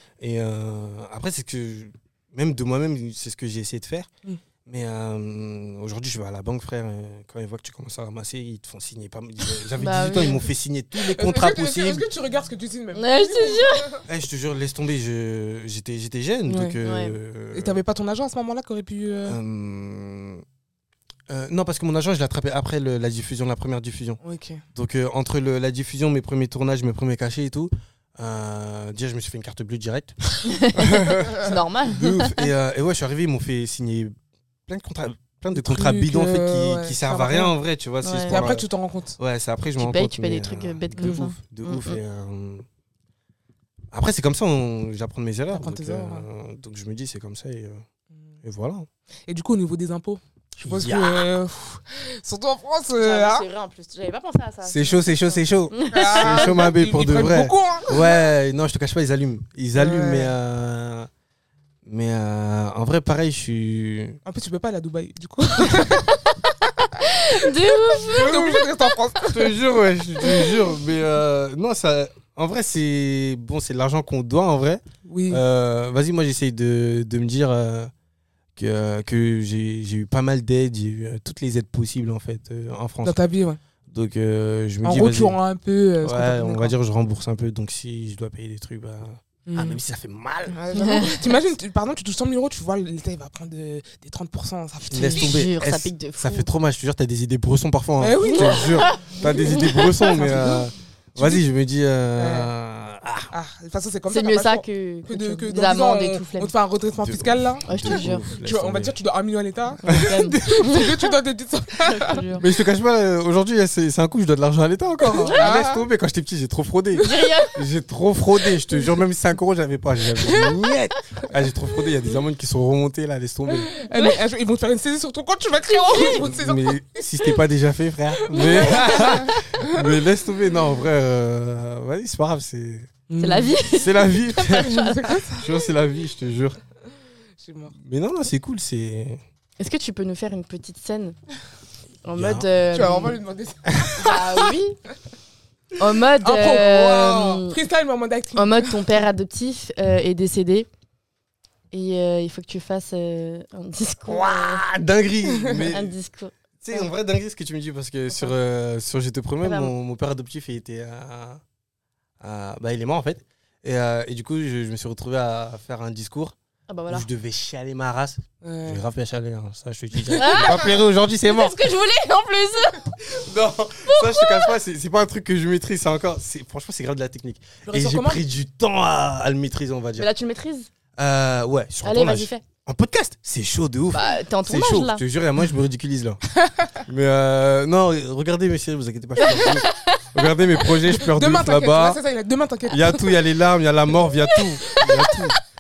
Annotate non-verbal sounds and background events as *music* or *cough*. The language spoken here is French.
Et euh, après, c'est ce que je- même de moi-même, c'est ce que j'ai essayé de faire. Mm. Mais euh, aujourd'hui, je vais à la banque, frère. euh, Quand ils voient que tu commences à ramasser, ils te font signer. Pas... *laughs* J'avais Bah 18 ans, oui. ils m'ont fait signer tous les contrats possibles. que tu regardes ce que tu signes même Ouais, je te Eh, je te jure, laisse tomber. je- J'étais j'étais jeune. Ouais. donc, euh, Et t'avais pas ton agent à ce moment-là qui aurait pu. euh, euh, euh, non, parce que mon agent, je l'ai attrapé après le- la diffusion, la première diffusion. Ok. Donc euh, entre le- la diffusion, mes premiers tournages, mes premiers cachets et tout, euh, déjà je me suis fait une carte bleue directe. jure. C'est normal. De ouf. Et, euh, et ouais, je suis arrivé, ils m'ont fait signer plein de contrats, plein de Des contrats trucs, bidons en fait, qui, euh, ouais, qui ça servent va à rien rien. en vrai, tu vois. c'est Ouais. juste Et Et pour après, leur- tu t'en rends compte. Ouais, c'est après je me Tu rends payes, compte, tu payes des mais, trucs, euh, euh, bêtes de comme ça. ouf, de Mm, ouf. mm. et, euh, Après, c'est comme ça, on- j'apprends de mes erreurs. T'apprends Donc, tes erreurs, euh, donc je me dis, c'est comme ça et, euh, et voilà. Et du coup, au niveau des impôts, je suppose Ya. que. euh, pff, surtout en France. euh, hein, C'est vrai en plus. J'avais pas pensé à ça. C'est chaud, c'est chaud, c'est *laughs* chaud. ah, C'est chaud, ma belle, ils- pour ils de prennent vrai. beaucoup, hein. Ouais, non, je te cache pas, ils allument. Ils allument, Ouais. mais. euh, Mais euh, en vrai, pareil, je suis. En plus, tu peux pas aller à Dubaï, du coup. *laughs* De ouf. T'es obligé de rester en France. Je te jure, ouais, je te jure. Mais euh, non, ça. En vrai, c'est. Bon, c'est de l'argent qu'on doit, en vrai. Oui. Euh, Vas-y, moi, j'essaye de, de me dire euh, que, que j'ai j'ai eu pas mal d'aides, j'ai eu euh, toutes les aides possibles, en fait, euh, en France. Dans ta vie, ouais. Donc, euh, je me En dis. gros, vas-y. tu rends un peu. euh, ce qu'on t'a Ouais, donné, on quoi. va dire, je rembourse un peu. Donc, si je dois payer des trucs, bah. Mm. Ah, même si ça fait mal. Ouais, j'avoue. *laughs* T'imagines, tu- par exemple, tu touches 100 000 euros, tu vois, l'État il va prendre de- des 30%. Ça fait Laisse Je tomber. jure, Eh, ça pique de fou. Ah Ça fait trop mal, je te jure, t'as des idées bressons parfois. hein. Eh oui. Je te jure, t'as des idées bressons, mais. euh, *laughs* Tu Vas-y, dis- je me dis. euh, ah, Ah, de toute façon, c'est comme ça. C'est t'as mieux pas le ça choix. que, que de, que des dans dix ans, amendes et on- tout On flemme. te fait un redressement de fiscal ouf. là. Ouais, je te de jure. ouf, Tu vois, on va laisse dire, tu dois un million à l'État. *laughs* *laughs* Ouais, flemme. que tu dois des petites sommes. Je te jure. Mais je te cache pas, euh, aujourd'hui, c'est c'est un coup, je dois de l'argent à l'État encore. *laughs* hein. Ah. Laisse tomber, quand j'étais petit, j'ai trop fraudé. Dis rien. J'ai trop fraudé, je te jure, même 5 euros, j'avais pas. J'avais *laughs* une miette. Ah, j'ai trop fraudé, il y a des amendes qui sont remontées là, laisse *laughs* tomber. Eh, mais un jour, ils vont te faire une saisie sur ton compte, tu vas crier en haut. Ils vont te saisir. Mais si c'était pas déjà fait, *laughs* frère. Mais, *laughs* mais laisse tomber, non, en vrai, euh, vas-y, c'est pas grave, c'est C'est la vie. c'est la *laughs* vie, frère. *laughs* Je Je te jure, c'est la vie, je te jure. suis mort. Mais non, non, c'est cool, c'est. Est-ce que tu peux nous faire une petite scène en Bien. mode. euh, Tu vas vraiment lui demander ça. Bah oui. En mode. Un pro. euh, Wow. Freestyle, maman d'actrice. En mode ton père adoptif euh, est décédé et euh, il faut que tu fasses euh, un discours. Ah, *laughs* dinguerie! euh, Mais Un discours. Tu sais, en vrai, dingue ce que tu me dis, parce que sur, euh, sur Je te promets, mon, mon père adoptif, il était à- à- bah, il est mort, en fait. Et, euh, et du coup, je, je me suis retrouvé à faire un discours Ah bah voilà. où je devais chialer ma race. Euh, J'ai grave chialer, hein, ça, je te dis. *laughs* J'ai grave pleuré aujourd'hui, c'est mort. ce que je voulais en plus. Non, ça, je te cache pas, c'est c'est pas un truc que je maîtrise, c'est encore. c'est- Franchement, c'est grave de la technique. tu Et ressors j'ai comment pris du temps à, à le maîtriser, on va Mais dire. là tu le maîtrises. Euh, ouais, sur un Allez, vas-y tournage. fais. En podcast, c'est chaud de ouf. Bah t'es en C'est tournage chaud, là. je te jure, et moi je me ridiculise là. *laughs* mais euh, non, regardez mes séries, vous inquiétez pas. je pleure de ouf. regardez mes projets, je pleure de Demain, ouf t'inquiète. Ouais, là-bas. c'est ça, il a- Demain, t'inquiète. Il y a tout, il y a les larmes, il y a la mort, il y a tout. Il y a tout.